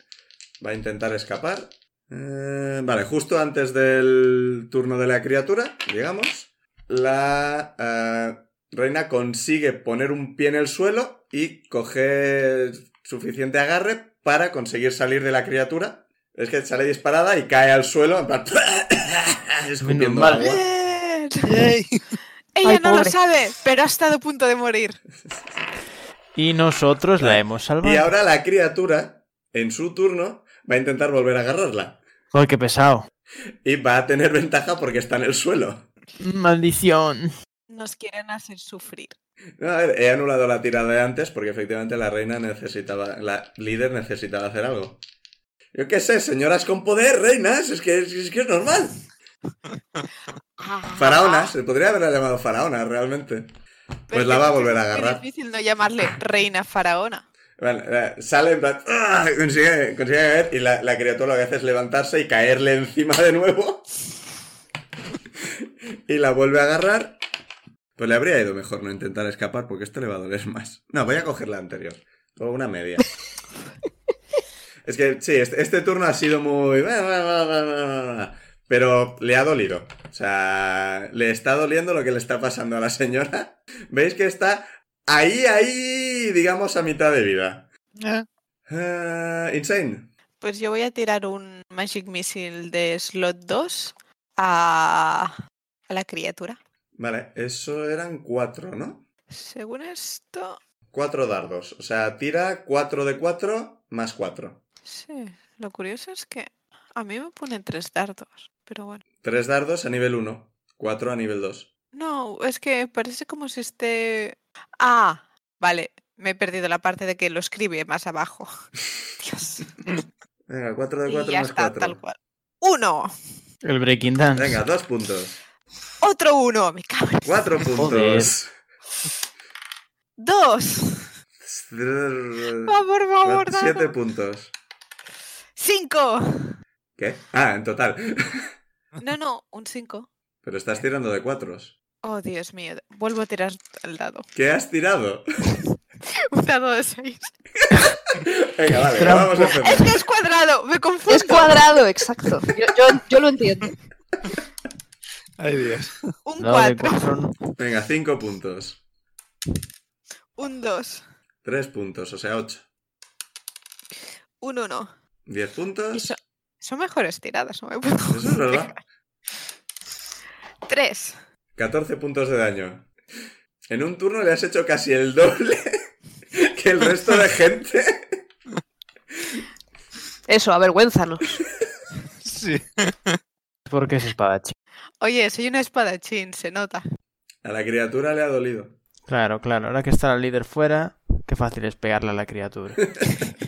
va a intentar escapar. Eh, vale, justo antes del turno de la criatura, digamos, la eh, reina consigue poner un pie en el suelo y coger suficiente agarre para conseguir salir de la criatura. Es que sale disparada y cae al suelo en plan... escupiendo mal. agua. Bien. Yay. Ella Ay, no lo pobre. sabe, pero ha estado a punto de morir. Y nosotros la hemos salvado. Y ahora la criatura, en su turno, va a intentar volver a agarrarla. Joder, qué pesado. Y va a tener ventaja porque está en el suelo. Maldición. Nos quieren hacer sufrir. No, a ver, he anulado la tirada de antes porque efectivamente la reina necesitaba, la líder necesitaba hacer algo. Yo qué sé, señoras con poder, reinas, es que es, que es normal. Ah. Faraona, se podría haber llamado faraona realmente. Pues la va a volver a Es agarrar. Ah. difícil no llamarle reina faraona. Vale, eh, sale en plan, ¡ah! consigue, consigue caer y la, la criatura lo que hace es levantarse y caerle encima de nuevo. y la vuelve a agarrar. Pues le habría ido mejor no intentar escapar porque esto le va a doler más. No, voy a coger la anterior. O una media. es que sí, este, este turno ha sido muy... Pero le ha dolido. O sea, le está doliendo lo que le está pasando a la señora. ¿Veis que está ahí, ahí, digamos, a mitad de vida? Eh, Ah, insane. Pues yo voy a tirar un Magic Missile de slot 2 a, a la criatura. Vale, eso eran cuatro, ¿no? Según esto. Cuatro dardos. O sea, tira cuatro de cuatro más cuatro. Sí, lo curioso es que a mí me ponen tres dardos, pero bueno. Tres dardos a nivel uno, cuatro a nivel dos. No, es que parece como si esté... Ah, vale, me he perdido la parte de que lo escribe más abajo. Dios. Venga, cuatro de Y cuatro ya más está, tal cuatro. cual. Uno, El Breaking Dance. Venga, dos puntos. otro uno, me cago en... Cuatro puntos. Dos. Va, Ah, por favor, Cuatro- Siete dardo. puntos. Cinco. ¿Qué? Ah, en total. No, no, un cinco. Pero estás tirando de cuatros. Oh, Dios mío, vuelvo a tirar el dado. ¿Qué has tirado? Un dado de seis. Venga, vale, Trampa. vamos a hacer. Es que es cuadrado, me confundo. Es cuadrado, exacto. Yo, yo- yo lo entiendo. Ay, Dios. Un Dado de cuatro, cuatro, no. Venga, cinco puntos. un dos, Tres puntos, o sea, ocho. un uno. 10 Y puntos. so- son mejores tiradas, no me puedo Eso es verdad. quejar. Tres. 14 puntos de daño. En un turno le has hecho casi el doble que el resto de gente. Eso, avergüénzanos. Sí. Porque es espadachín. Oye, soy una espadachín, se nota. A la criatura le ha dolido. Claro, claro. Ahora que está el líder fuera, qué fácil es pegarle a la criatura.